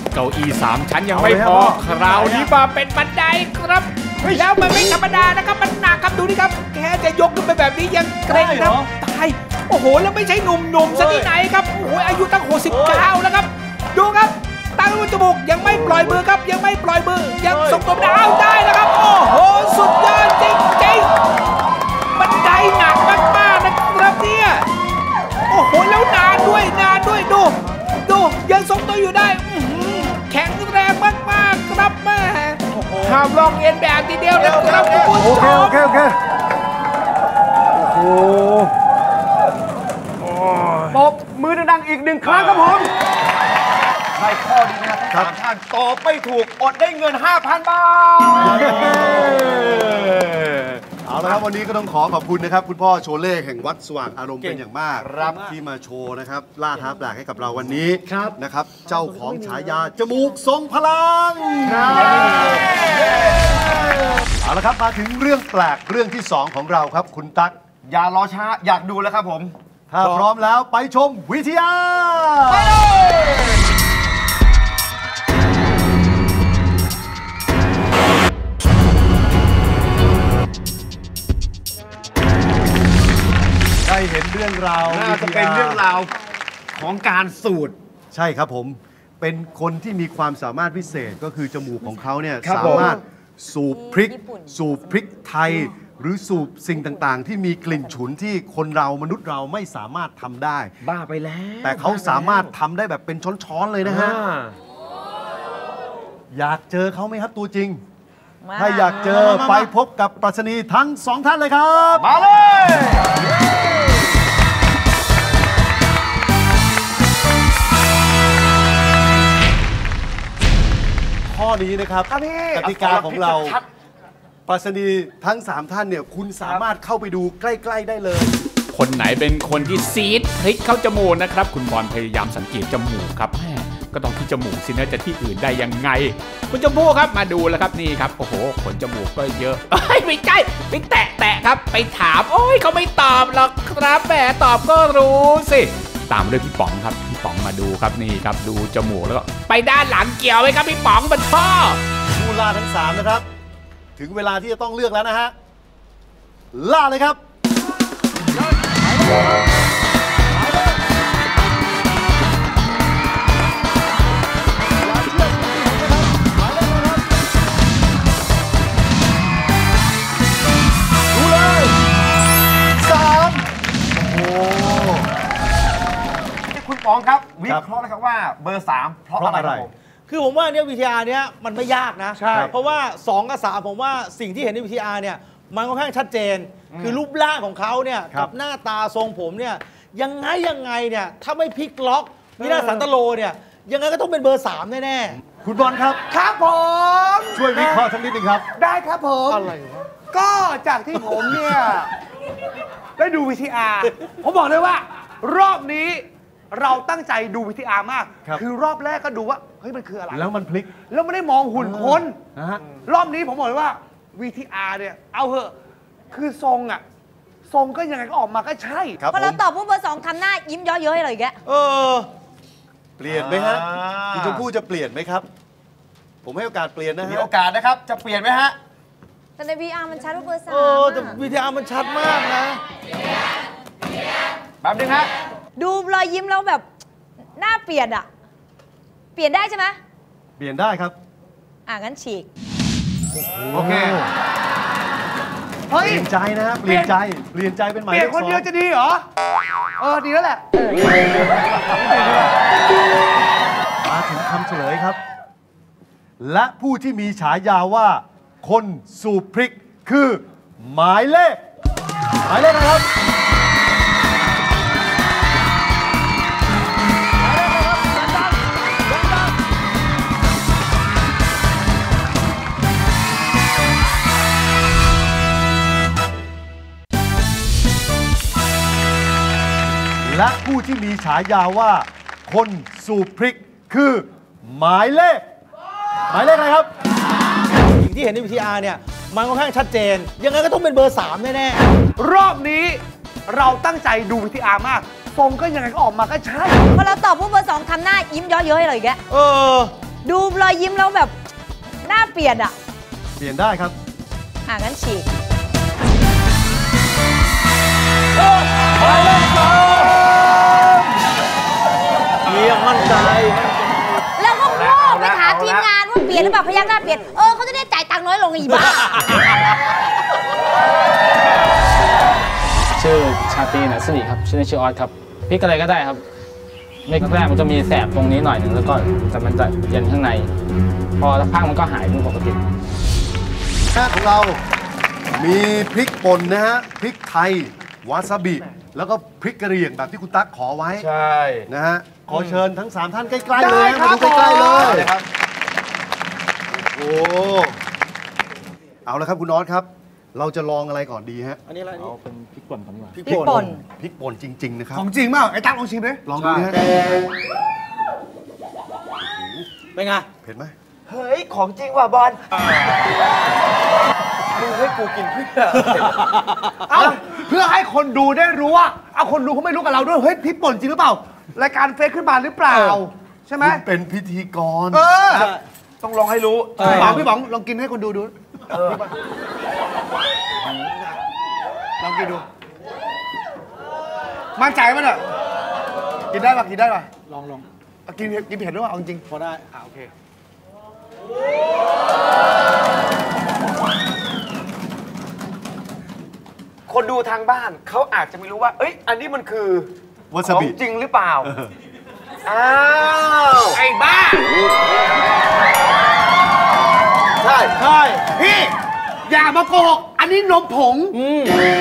เก้าอี้สามชั้นยังเอาไม่เลยพอครับคราวนี้มาเป็นบันไดครับ แล้วมันไม่ธรรมดานะครับมันหนักครับดูนี่ครับ แค่จะยกขึ้นไปแบบนี้ยังเกรงครับตายโอ้โห แล้วไม่ใช่หนุ่มๆซะที่ไหนครับโอ้โหอายุตั้ง69แล้วครับ ดูครับตั้งรูจมูกยังไม่ปล่อยมือครับ ยังไม่ปล่อยมือยังส่งตัวดาวได้แล้วครับ โอ้โห สุดยอดจริงๆบันไดหนักมากๆนะครับเนี่ยโอ้โหแล้วนานด้วยนานด้วยดูดูยังทรงตัวอยู่ได้อื้อหือแข็งแรงมากๆครับแม่ห้ามลองเรียนแบบทีเดียวนะครับคุณผู้โอชเคโอมเคโอเคโอ้โหปรบมือดังๆอีกหนึ่งครั้งครับผมใช่ข้อนี้นะครับทั้งสามท่านตอบไม่ถูกอดได้เงิน 5,000 บาท เอาละครับวันนี้ก็ต้องขอขอบคุณนะครับ คุณพ่อโชเล่แห่งวัดสว่างอารมณ์เป็นอย่างมากครับที่มาโชว์นะครับ ล่าท้าแปลกให้กับเราวันนี้ครับนะครับ เจ้าของฉายาจมูกทรงพลังเอาละครับมาถึงเรื่องแปลกเรื่องที่ 2 ของเราครับ คุณตั๊กอย่ารอช้าอยากดูแล้วครับผม ถ้าพร้อมแล้วไปชมวิทยาได้เห็นเรื่องราวน่าจะเป็นเรื่องราวของการสูตร ใช่ครับผมเป็นคนที่มีความสามารถพิเศษก็คือจมูกของเขาเนี่ยครับสาผมมารถสูบพริกญี่ปุ่นสูบพริกไทย หรือสูบสิ่งต่างๆ ที่มีกลิ่นฉุนที่คนเรามนุษย์เราไม่สามารถทำได้ บ้าไปแล้ว แต่เขาสามารถทำได้แบบเป็นช้อนๆเลยนะฮะอ่าอยากเจอเขาไหมครับตัวจริงมาถ้าอยากเจอไปพบกับปรัชนีทั้งสองท่านเลยครับ มาเลย ข้อนี้นะครับครับพี่กติกาของเราชัดปรัชนีทั้ง 3 ท่านเนี่ยคุณสามารถเข้าไปดูใกล้ ๆ ได้เลย คนไหนเป็นคนที่ซีดพริกเข้าจมูกนะครับ คุณบอลพยายามสังเกตจมูกครับแม่ก็ต้องที่จมูกสินะจะที่อื่นได้ยังไง คุณชมพู่ครับมาดูแล้วครับนี่ครับโอ้โหขนจมูกก็เยอะเอ้ยไม่ใช่ไปแตะแตะครับไปถาม โอ้ยเขาไม่ตอบหรอกครับแหมตอบก็รู้สิ ตามด้วยพี่ป๋องครับพี่ ป๋องมาดูครับนี่ครับดูจมูกแล้วก็ไปด้านหลังเกี่ยวไหมครับพี่ป๋องมันพ่อผู้ล่าทั้ง3นะครับ ถึงเวลาที่จะต้องเลือกแล้วนะฮะล่าเลยครับ ปองครับวิเคราะห์นะครับว่าเบอร์ 3 เพราะอะไรครับผมคือผมว่าเนี่ยวิทยาเนี้ยมันไม่ยากนะใช่เพราะว่า 2 กับ 3 ผมว่าสิ่งที่เห็นในวิทยาเนี่ยมันค่อนข้างชัดเจน คือรูปร่างของเขาเนี่ยครักับหน้าตาทรงผมเนี่ยยังไงยังไงเนี่ยถ้าไม่พลิกล็อกวินาศสันตโลเนี่ยยังไงก็ต้องเป็นเบอร์ 3 แน่คุณบอลครับ ครับผม ช่วยวิเคราะห์สักนิดหนึงครับ ได้ครับผมอะไรวะก็จากที่ผมเนี่ยได้ดูวิทีอาร์ผมบอกเลยว่ารอบนี้ เราตั้งใจดูวิทีอาร์มาก ครับอรอบแรกก็ดูว่าเฮ้ยมันคืออะไร แล้วมันพลิก แล้วไม่ได้มองหุ่นคนนะฮะ รอบนี้ผมบอกเลยว่า VTR เนี่ย เอาเหอะคือทรงอะทรงก็ยังไงก็ออกมาก็ใช่ ครับพอผเรามตอบปุ๊บเบอร์สองทำหน้ายิ้มเย้อเย้ยอะไรอย่างเงี้ยๆเออ เปลี่ยนไหมฮะอ่า คุณชมพู่จะเปลี่ยนไหมครับ ผมให้โอกาสเปลี่ยนนะมีฮะโอกาสนะครับ จะเปลี่ยนไหมฮะ แต่ใน VR มันชัดว่าเบอร์สามเออแต่อะ วิทยามันชัดมากนะ แป๊บนึงฮะ ดูรอยยิ้มแล้วแบบหน้าเปลี่ยนอะเปลี่ยนได้ใช่ไหมเปลี่ยนได้ครับ อะงั้นฉีก โอเคเฮ้ย เปลี่ยนใจนะฮะเปลี่ยนใจเปลี่ยนใจเป็นหมายเปลี่เลยขนคนสองเดียวจะดีเหรอ เออ ดีแล้วแหละ มาถึงคำเฉลยครับ และผู้ที่มีฉายาว่า คนสูบพริกคือหมายเลข หมายเลขอะไรครับ และผู้ที่มีฉายาว่า คนสูบพริกคือหมายเลข หมายเลขอะไรครับสิ่งที่เห็นใน VTR เนี่ย มันค่อนข้างชัดเจน ยังไงก็ต้องเป็นเบอร์ 3 แน่ รอบนี้เราตั้งใจดูวิทีอาร์มากทรงก็ยังไงก็ออกมาก็ใช่ พอเราตอบปุ๊บเบอร์สองทำหน้ายิ้มเย้อเย้ยอะไรอย่างเงี้ยๆเออ ดูรอยยิ้มแล้วแบบหน้าเปลี่ยนอะ เปลี่ยนได้ครับ อะงั้นฉีกเลี่ยนหรือเปล่าพยักหน้าเปลี่ยนเออเขาจะได้จ่ายตังค์น้อยลงไงอีบ้าชื่อชาตรีนัสรีครับชื่อเล่นชื่อออสครับพริกอะไรก็ได้ครับเม็ดแรกมันจะมีแสบตรงนี้หน่อยหนึ่งแล้วก็แต่มันจะเย็นข้างใน พอสักพักมันก็หายเป็นปกติหน้าของเรา มีพริกป่นนะฮะ พริกไทย วาซาบิ แล้วก็พริกกระเหรี่ยงแบบที่คุณตั๊กขอไว้ ใช่ นะฮะ ขอเชิญทั้ง 3 ท่านใกล้ ๆ เลยนะมาดูใกล้ ๆ เลย ครับ โอ้เอาละครับคุณนอตครับ เราจะลองอะไรก่อนดีฮะอันนี้อะไรนี่เอาเป็นพริกป่นก่อนดีกว่าพริกป่นพริกป่นจริง ๆ นะครับของจริงเปล่าไอ้ตั๊กลองชิมดิลองดูนะฮะเป็นไงเผ็ดไหมเฮ้ย ของจริงว่ะบอลมึงให้กูกินเพื่อเอ้าเพื่อให้คนดูได้รู้ว่าเอาคนดูเขาไม่รู้กับเราด้วย เฮ้ยพริกป่นจริงหรือเปล่ารายการเฟซขึ้นมาหรือเปล่า ใช่ไหมคุณเป็นพิธีกรเออ ต้องลองให้รู้พี่ป๋องพี่ป๋องลองกินให้คนดูดูลองกินดู มั่นใจป่ะเนี่ยกินได้ป่ะกินได้ป่ะลองลองเอากินเผ็ดกินเผ็ดด้วยป่ะเอาจริงพอได้อ่าโอเคคนดูทางบ้านเขาอาจจะไม่รู้ว่า เอ้ย อันนี้มันคือวาขซาองบิจริงหรือเปล่าเอออ้าว ไอ้บ้า ใช่ ใช่ พี่อย่ามาโกหกอันนี้นมผง